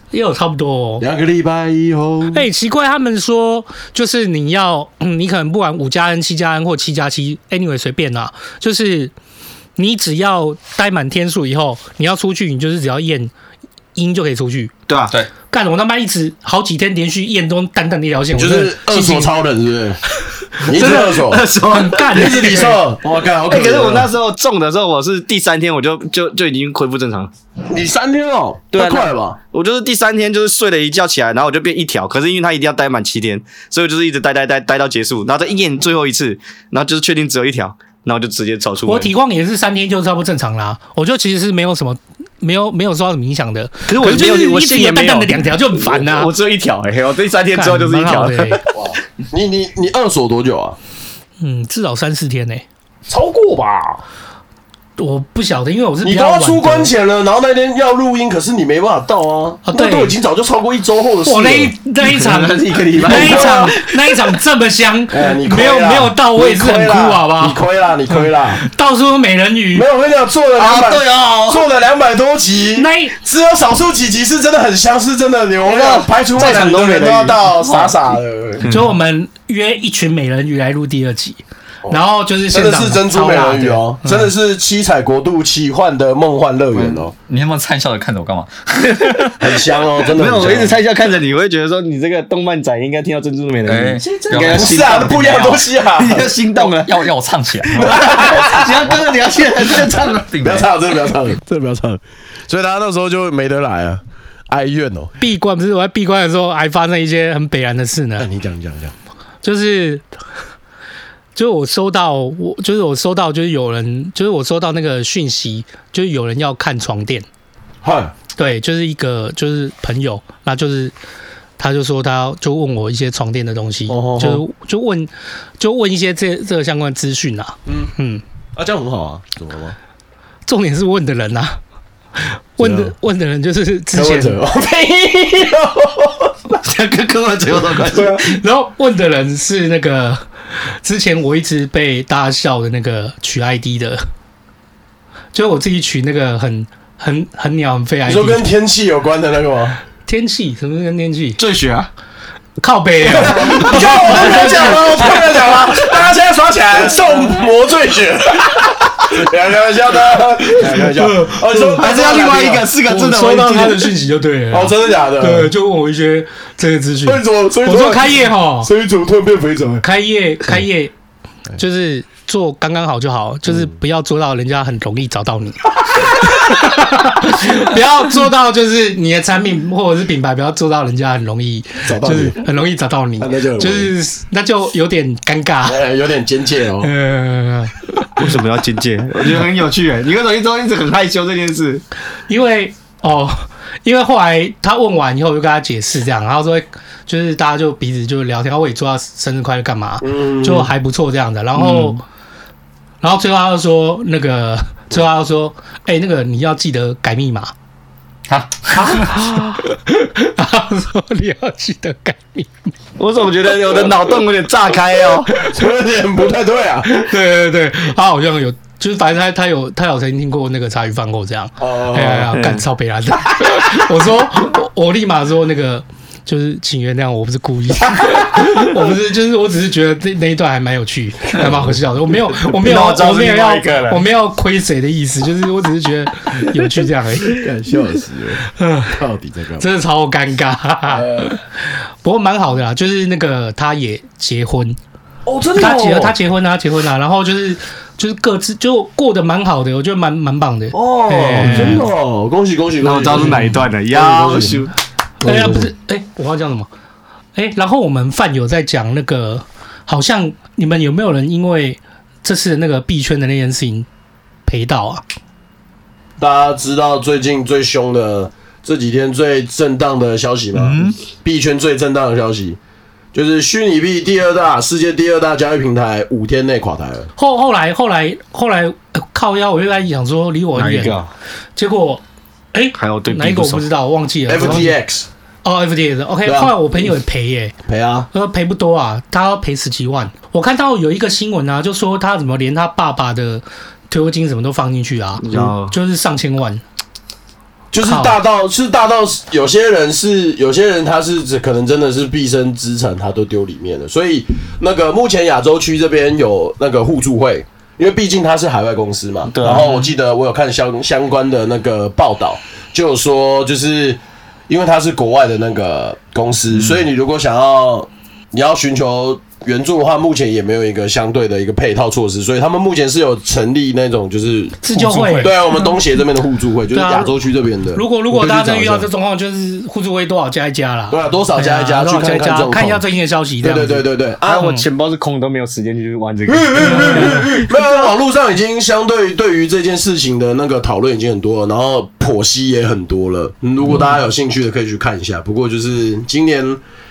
也有差不多、哦。两个礼拜以后。嗯哎、奇怪，他们说就是你要， 嗯你可能不管五加 N、七加 N 或七加七，anyway 随便啦，就是你只要待满天数以后，你要出去，你就是只要验阴就可以出去。对啊，对干，我他妈一直好几天连续验都淡淡的一条线，你就我真是的二心手情超人，是不是？你一直二手，二手很干，你一直零售，我靠，好怜哎、哦可是我那时候中的时候，我是第三天我就就就已经恢复正常了。你三天哦，对啊太快了吧？我就是第三天就是睡了一觉起来，然后我就变一条。可是因为他一定要待满七天，所以我就是一直待待待待到结束，然后再验最后一次，然后就是确定只有一条，然后就直接走出门。 我体况也是三天就差不多正常啦。我就其实是没有什么，没有没有受到什么影响的。可是我就没是有我一直信也也淡没有淡的两条就很烦呐、我只有一条哎、我第三天之后就是一条干蛮好的欸哇，你你你二手多久啊？嗯，至少三四天呢、欸超过吧？我不晓得，因为我是你比都较要晚的出关前了，然后那天要录音，可是你没办法到啊，啊那对都已经早就超过一周后的事了。我那一那一场一个礼拜那一 场那一场这么香，哎你亏没有啦没有到我也是你很亏哭，啦好不你好？亏啦，你亏啦。 到处都美人鱼没，有，我跟你讲，做了两百，啊对哦做了两百多集，那一只有少数几集是真的很香，是真的流量，排除万在难场都的没人都要人到，傻傻的。就我们约一群美人鱼来录第二集，然后就是现哦真的场是珍珠超美辣人鱼哦，真的是七彩国度奇幻的梦幻乐园哦，你那么灿笑的看着我干嘛？很香 哦，真的没很有，香。我一直猜笑看着你，我会觉得说你这个动漫仔应该听到珍珠美人鱼，要应该要不心是啊，那动，不一样的东西 啊。你要心动了。要要我唱起来，你要跟着你要去在唱了，不要唱了，真的不要唱了，真的不要唱了。所以他那时候就没得来啊，哀怨哦。闭关不是我在闭关的时候还发生一些很北然的事呢那，哎你讲，你讲，你讲。就是。就是我收到，我就是我收到，就是有人，就是我收到那个讯息，就是有人要看床垫，嗨，对，就是一个就是朋友，那就是他就说他要就问我一些床垫的东西，哦哦哦就是就问就问一些这这个相关资讯啊，嗯嗯，啊，这样很好啊，怎么了吗？重点是问的人啊，问怎的样问的人就是之前，没哦有， 跟跟我嘴有什么关系？啊然后问的人是那个之前我一直被大家笑的那个取 ID 的，就是我自己取那个很很很鸟很废你 ID，说跟天气有关的那个吗？天气什么跟天气赘学啊，靠背、啊。你看我突然讲了，我突然讲了，大家现在耍起 来，受魔罪 血。开玩笑的，开玩笑。哦，你说还是要另外一啊个四个我字的，收到他我的已经讯息就对了。哦，真的假的？对，，就问我一些这些资讯。所以怎么？所以我说开业哈， 所以怎么突然变肥宅？开业开业就是做刚刚好就嗯好，就是不要做到人家很容易找到你， 不要做到就是你的产品或者是品牌不要做到人家很容易找到就你是很容易找到你 那就很容，易就是那就有点尴 尬。哎，有点尖界哦。呃，为什么要境界？我觉得很有趣哎，你为什么一直一直很害羞这件事？因为哦， 因为后来他问完以后，我就跟他解释这样，然后说就是大家就彼此就聊天，然后我也祝他生日快乐干嘛，嗯就还不错这样的。然后，然后最后他就说那个，最后他就说，哎、那个你要记得改密码。 啊，然后他说你要记得改密码。我怎么觉得我的脑洞有点炸开哦？ 有点不太对啊。对对对，他好像有，就是反正他他有他有曾经听过那个茶余饭后这样。 哦哎，呀呀，干超北兰的！ 我说，我我立马说那个，就是请原谅我，我不是故意， 我不是，就是我只是觉得这那一段还蛮有趣，还蛮好笑的。我 没有，我没有，那我知道我是没有另要外一个了，我没有要亏谁的意思，就是我只是觉得有趣这样而已，干哎笑死了，嗯到底在干嘛？真的超尴尬。呃不过蛮好的啦，就是那个他也结婚，哦，哎真的他哦结他结婚啊，他结婚啊，然后就是就是各自就过得蛮好的，我觉得蛮蛮棒的。哦，哎真的哦，恭喜恭喜！那我知道是哪一段了，要羞。哎呀，不是，哎，我要讲什么？哎，然后我们饭友在讲那个，好像你们有没有人因为这次那个币圈的那件事情赔到啊？大家知道最近最凶的这几天最震荡的消息吗？币圈最震荡的消息就是虚拟币第二大世界第二大交易平台五天内垮台了。后后来后来后来、呃靠腰，我就在想说离我很远，啊？结果哎，还有对哪比一个不我熟不知道，我忘记了。 FTX 哦，FTX OK，、对啊后来我朋友也赔耶、赔啊，呃，赔不多啊，他要赔十几万。我看到有一个新闻啊，就说他怎么连他爸爸的退休金什么都放进去啊，然后就是上千万。就是大到是大到有些人是有些人他是只可能真的是毕生资产他都丢里面了，所以那个目前亚洲区这边有那个互助会。因为毕竟它是海外公司嘛，对啊然后我记得我有看相相关的那个报道，就有说就是嗯因为它是国外的那个公司，所以你如果想要你要寻求原住的话，目前也没有一个相对的一个配套措施，所以他们目前是有成立那种就是自救会对啊，我们东协这边的互助会，就是嗯对啊亚洲区这边的。如果如果你可以大去家真找的一遇下到这状况，就是互助会多少加一加啦。对啊，多少加一加，对去看啊多少看加一状加，看一下况。最近的消息。对这对样子对对对啊，啊！嗯我钱包是空的，都没有时间去玩这个。 没有，网络上已经相对对于这件事情的那个讨论已经很多了，然后剖析也很多了。嗯如果大家有兴趣的，可以去看一下。不过就是今年，